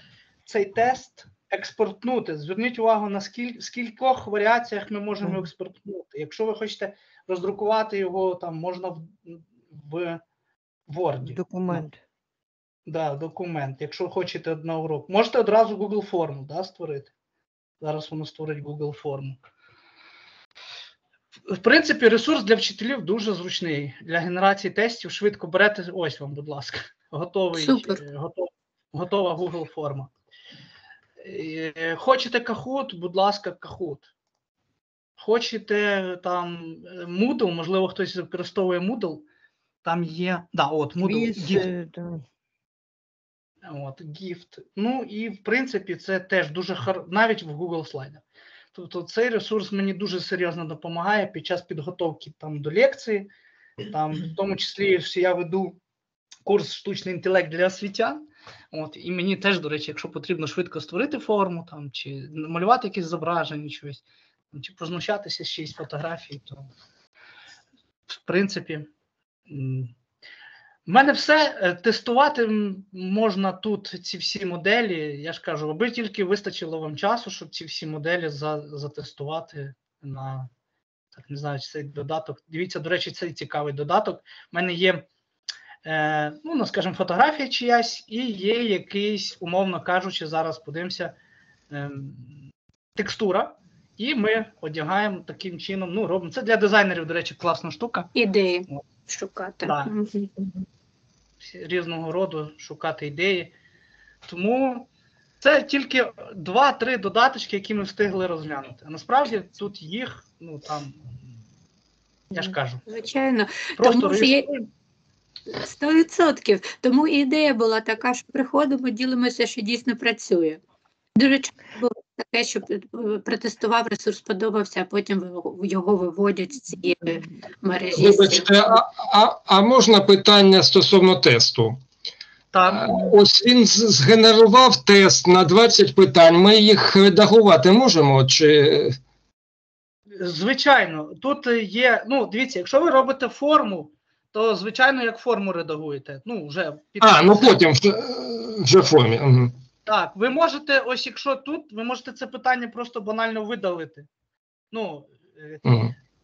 цей тест експортнути. Зверніть увагу, на скіль, скількох варіаціях ми можемо експортнути. Якщо ви хочете роздрукувати його, там можна в, в Word. Документ. Да, документ. Якщо хочете на урок, можете одразу Google форму да, створити. Зараз воно створить Google форму. В принципі, ресурс для вчителів дуже зручний. Для генерації тестів швидко берете. Ось вам, будь ласка, готовий, Супер. е, готова Google форма. Е, Хочете Kahoot, будь ласка, Kahoot. хочете там е, Moodle, можливо, хтось використовує Moodle, там є. Да, от Moodle Gift. е. От, Gift. Ну і в принципі це теж дуже хар... навіть в Google слайдах. Тобто цей ресурс мені дуже серйозно допомагає під час підготовки там до лекції. Там, в тому числі, що я веду курс штучний інтелект для освітян. От, і мені теж, до речі, якщо потрібно швидко створити форму там, чи малювати якесь зображення, щось, чи познущатися з чиїсь фотографії, то в принципі. в мене все Е, тестувати можна тут ці всі моделі. Я ж кажу, аби тільки вистачило вам часу, щоб ці всі моделі за, затестувати на так не знаю, цей додаток. Дивіться, до речі, цей цікавий додаток. У мене є, е, ну, ну, скажімо, фотографія чиясь, і є якийсь, умовно кажучи, зараз подивимося, ем, текстура. І ми одягаємо таким чином. Ну, робимо. Це для дизайнерів, до речі, класна штука. Ідеї О. шукати. Да. Всі- різного роду шукати ідеї. Тому це тільки два-три додаточки, які ми встигли розглянути. А насправді тут їх, ну там, я ж кажу, Звичайно, просто Тому що є- реєструємо. Сто відсотків. Тому і ідея була така, що приходимо, ділимося, що дійсно працює. Дуже часто було таке, що е, протестував ресурс, сподобався, а потім його виводять з цієї мережі. Вибачте, а, а, а можна питання стосовно тесту? Так, Ось він згенерував тест на 20 питань. Ми їх редагувати можемо? Чи звичайно, тут є. Ну, дивіться, якщо ви робите форму, то звичайно, як форму редагуєте. Ну, вже під а, ну потім вже, вже в формі. Угу. Так, ви можете, ось якщо тут, ви можете це питання просто банально видалити. Ну, Угу.